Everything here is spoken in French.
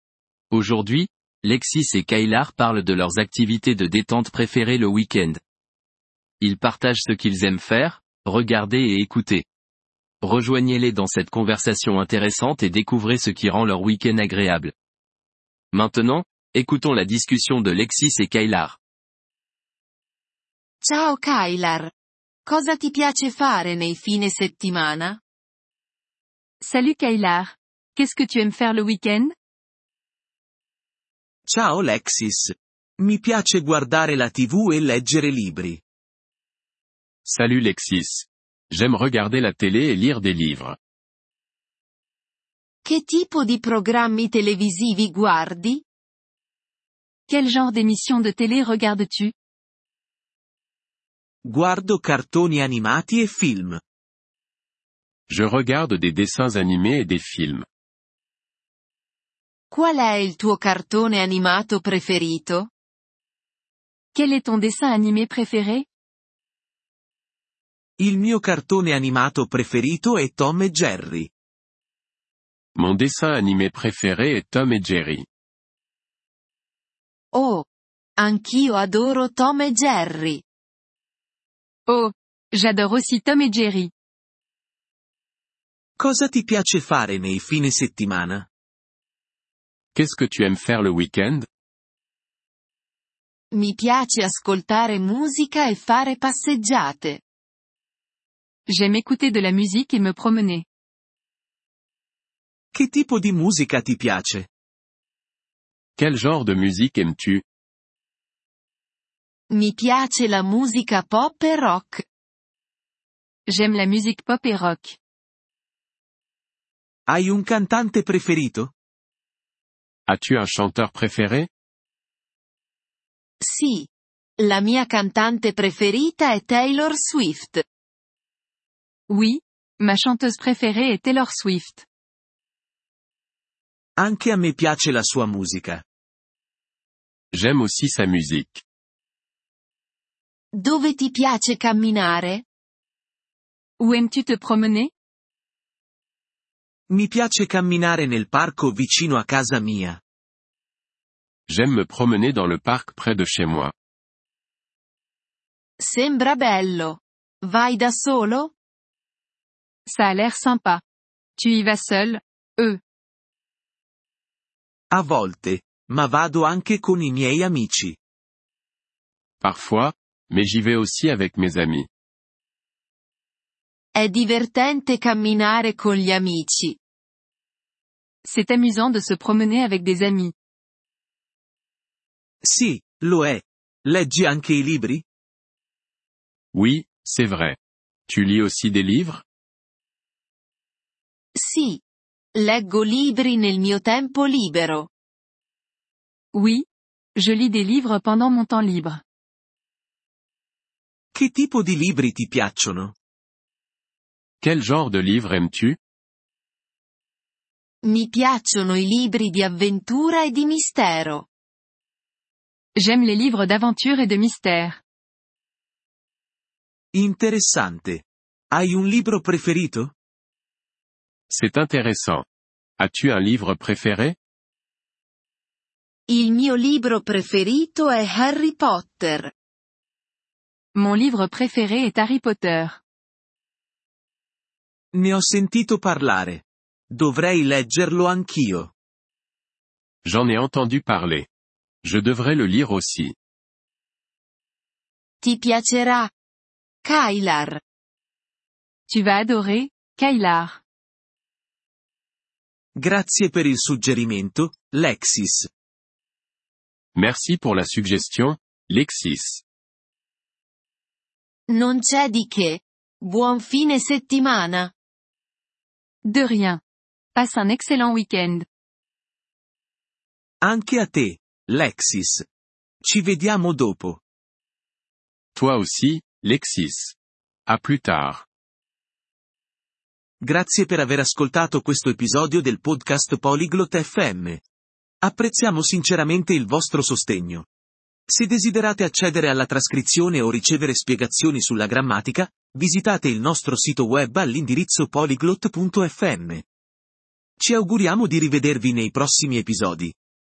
Aujourd'hui, Lexis et Kailar parlent de leurs activités de détente préférées le week-end. Ils partagent ce qu'ils aiment faire, regarder et écouter. Rejoignez-les dans cette conversation intéressante et découvrez ce qui rend leur week-end agréable. Maintenant, écoutons la discussion de Lexis et Kailar. Ciao Kailar. Cosa ti piace fare nei fine settimana? Salut Kailar. Qu'est-ce que tu aimes faire le week-end? Ciao Lexis. Mi piace guardare la TV e leggere libri. Salut Lexis. J'aime regarder la télé et lire des livres. Che tipo di programmi televisivi guardi? Quel genre d'émission de télé regardes-tu? Guardo cartoni animati e film. Je regarde des dessins animés et des films. Qual è il tuo cartone animato preferito? Quel est ton dessin animé préféré? Il mio cartone animato preferito è Tom e Jerry. Mon dessin animé préféré est Tom et Jerry. Oh! Anch'io adoro Tom e Jerry. Oh! J'adore aussi Tom et Jerry. Cosa ti piace fare nei fine settimana? Qu'est-ce que tu aimes faire le week-end? Mi piace ascoltare musica e fare passeggiate. J'aime écouter de la musique et me promener. Che tipo di musica ti piace? Quel genre de musique aimes-tu? Mi piace la musica pop e rock. J'aime la musique pop et rock. Hai un cantante preferito? As-tu un chanteur préféré? Sì. La mia cantante preferita è Taylor Swift. Oui, ma chanteuse préférée est Taylor Swift. Anche a me piace la sua musica. J'aime aussi sa musique. Dove ti piace camminare? Où aimes-tu te promener? Mi piace camminare nel parco vicino a casa mia. J'aime me promener dans le parc près de chez moi. Sembra bello. Vai da solo? Ça a l'air sympa. Tu y vas seul? Euh. A volte, ma vado anche con i miei amici. Parfois, mais j'y vais aussi avec mes amis. È divertente camminare con gli amici. C'est amusant de se promener avec des amis. Sì, lo è. Leggi anche i libri? Oui, c'est vrai. Tu lis aussi des livres? Sì. Leggo libri nel mio tempo libero. Oui. Je lis des livres pendant mon temps libre. Che tipo di libri ti piacciono? Quel genre de livre aimes-tu? Mi piacciono i libri di avventura e di mistero. J'aime les livres d'aventure et de mystère. Interessante. Hai un libro preferito? C'est intéressant. As-tu un livre préféré? Il mio libro preferito è Harry Potter. Mon livre préféré est Harry Potter. Ne ho sentito parlare. Dovrei leggerlo anch'io. J'en ai entendu parler. Je devrais le lire aussi. Ti piacerà. Kailar. Tu vas adorer, Kailar. Grazie per il suggerimento, Lexis. Merci pour la suggestion, Lexis. Non c'è di che. Buon fine settimana. De rien. Passe un excellent week-end. Anche a te, Lexis. Ci vediamo dopo. Toi aussi, Lexis. À plus tard. Grazie per aver ascoltato questo episodio del podcast Polyglot FM. Apprezziamo sinceramente il vostro sostegno. Se desiderate accedere alla trascrizione o ricevere spiegazioni sulla grammatica, visitate il nostro sito web all'indirizzo polyglot.fm. Ci auguriamo di rivedervi nei prossimi episodi.